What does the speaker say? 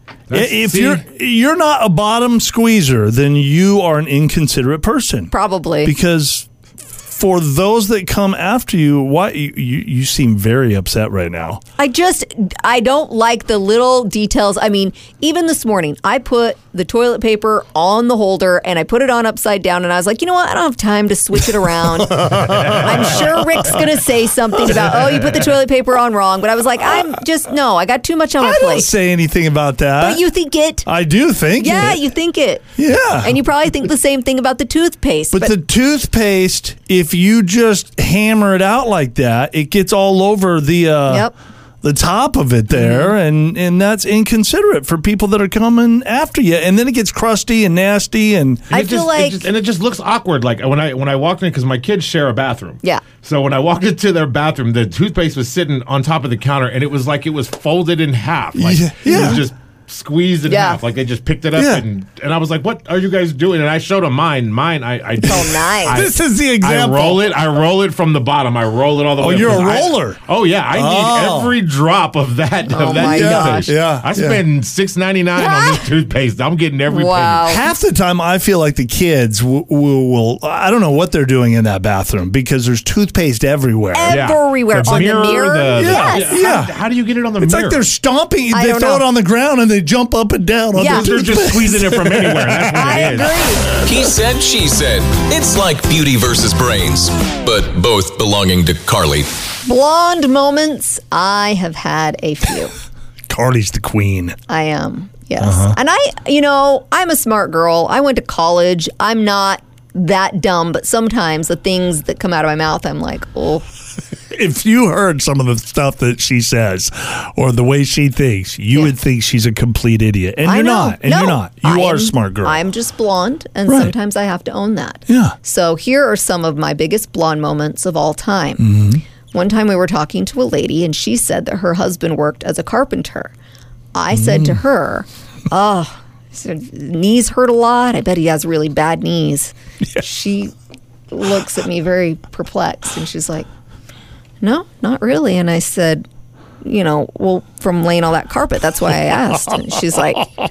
if see? you're you're not a bottom squeezer, then you are an inconsiderate person. Probably. Because for those that come after you, why you, you, you seem very upset right now. I just I don't like the little details. I mean, even this morning, I put the toilet paper on the holder and I put it on upside down and I was like, "You know what? I don't have time to switch it around." I'm sure Rick's going to say something about, "Oh, you put the toilet paper on wrong." But I was like, "I'm just no, I got too much on my I don't plate." say anything about that. But you think it? I do think Yeah, it. you think it. Yeah. And you probably think the same thing about the toothpaste. But, the toothpaste, if you just hammer it out like that, it gets all over the uh, Yep. Mm-hmm. the top of it there, and and that's inconsiderate for people that are coming after you, and then it gets crusty and nasty, and I it feel just, it like just- and it just looks awkward. Like when I when I walked in because my kids share a bathroom. Yeah. So when I walked into their bathroom, the toothpaste was sitting on top of the counter, and it was like it was folded in half. Like Yeah. it Yeah. was just squeezed in Yeah. half. Like they just picked it up Yeah. and and I was like, "What are you guys doing?" And I showed them mine. Mine, I I do. Oh, nice. I- This is the I example. roll it. I roll it from the bottom. I roll it all the Oh, way. up. you're a 'Cause I- roller. oh yeah, I Oh. need every drop of that. Of Oh, that my toothpaste. gosh. Yeah, I yeah. spend six ninety nine on this toothpaste. I'm getting every penny. wow. half the time I feel like the kids w- will, will I don't know what they're doing in that bathroom because there's toothpaste everywhere. Yeah. Everywhere The on the mirror. the- Yeah. Yes. Yeah. How, how do you get it on the it's mirror? like they're stomping. I They don't throw it know. on the ground and they jump up and down. On Yeah. the they're just toothpaste. squeezing it from anywhere. That's what I it is. agree. He Said, She Said. It's like beauty versus brains, but both belonging to Carly. Blonde moments, I have had a few. Carly's the queen. I am. Yes. Uh-huh. And I, you know, I'm a smart girl. I went to college. I'm not that dumb, but sometimes the things that come out of my mouth, I'm like, oh, if you heard some of the stuff that she says or the way she thinks, you would think she's a complete idiot. And I you're know. not. And No, you're not. You I are am- a smart girl. I'm just blonde, and Right. sometimes I have to own that. Yeah. So here are some of my biggest blonde moments of all time. One time we were talking to a lady, and she said that her husband worked as a carpenter. I said to her, "Oh, I said, knees hurt a lot. I bet he has really bad knees." She looks at me very perplexed, and she's like, "No, not really." And I said, you know, well, from laying all that carpet. That's why I asked. And she's like,